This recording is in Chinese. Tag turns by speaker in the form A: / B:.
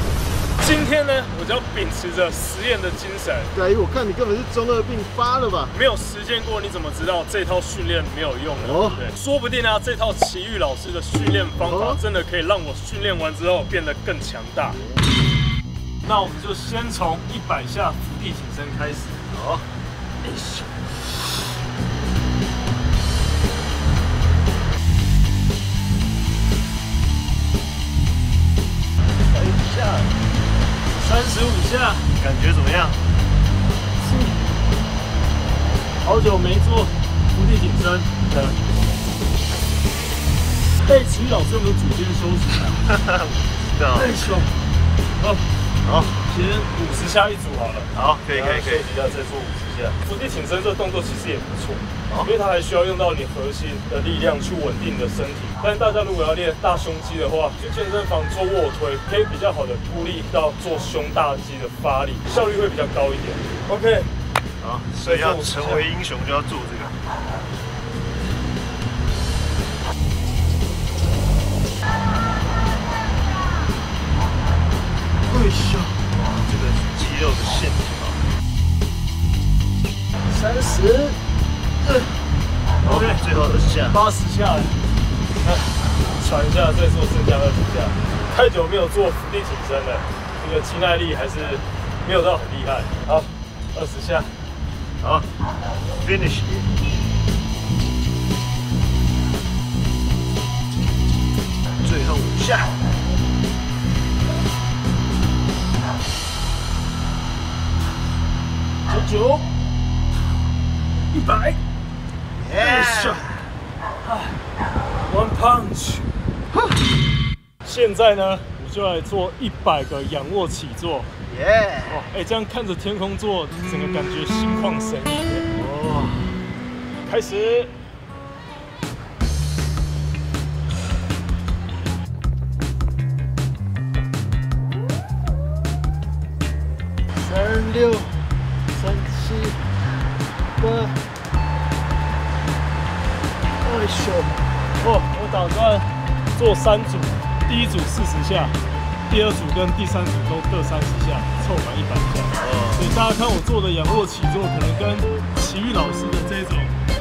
A: 今天呢，我就要秉持着实验的精神。
B: 对，我看你根本是中二病发了吧？
A: 没有实践过，你怎么知道这套训练没有用呢？
B: 哦
A: 对，说不定啊，这套奇遇老师的训练方法
B: 哦
A: 真的可以让我训练完之后变得更强大。那我们就先从一百下伏地挺身开始。
B: 好，
A: 哎咻好久没做伏地挺身了。被奇遇老师有没有组间休息啊？
B: 这样，
A: 太凶。好，
B: 好，
A: 先五十下一组好了。
B: 好，可以，可以，可以
A: 休息。一下再做五十下。伏地挺身这个动作其实也不错，因为它还需要用到你核心的力量去稳定你的身体。但是大家如果要练大胸肌的话，去健身房做卧推，可以比较好的孤立到做胸大肌的发力，效率会比较高一点。OK，
B: 好，所以要成为英雄就要做这个。哎呦，哇，这个肌肉的线条。
A: 三十
B: ，OK，最后二十下。
A: 八十下，看喘一下，再做剩下二十下。太久没有做伏地挺身了，这个肌耐力还是没有到很厉害。好，二十下。
B: 好，finish。最后五下。
A: 九九，一百
B: 耶
A: ！，one punch。现在呢，我就来做一百个仰卧起坐。
B: 耶！
A: 哦，哎，这样看着天空做，整个感觉心旷神怡耶。
B: 哦，
A: 开始。
B: 三六，三七，八，哎呦，
A: 哦，我打算做三组，第一组四十下，第二组跟第三组都各三十下，凑满一百下。
B: 哦，
A: 所以大家看我做的仰卧起坐，可能跟奇遇老师的这种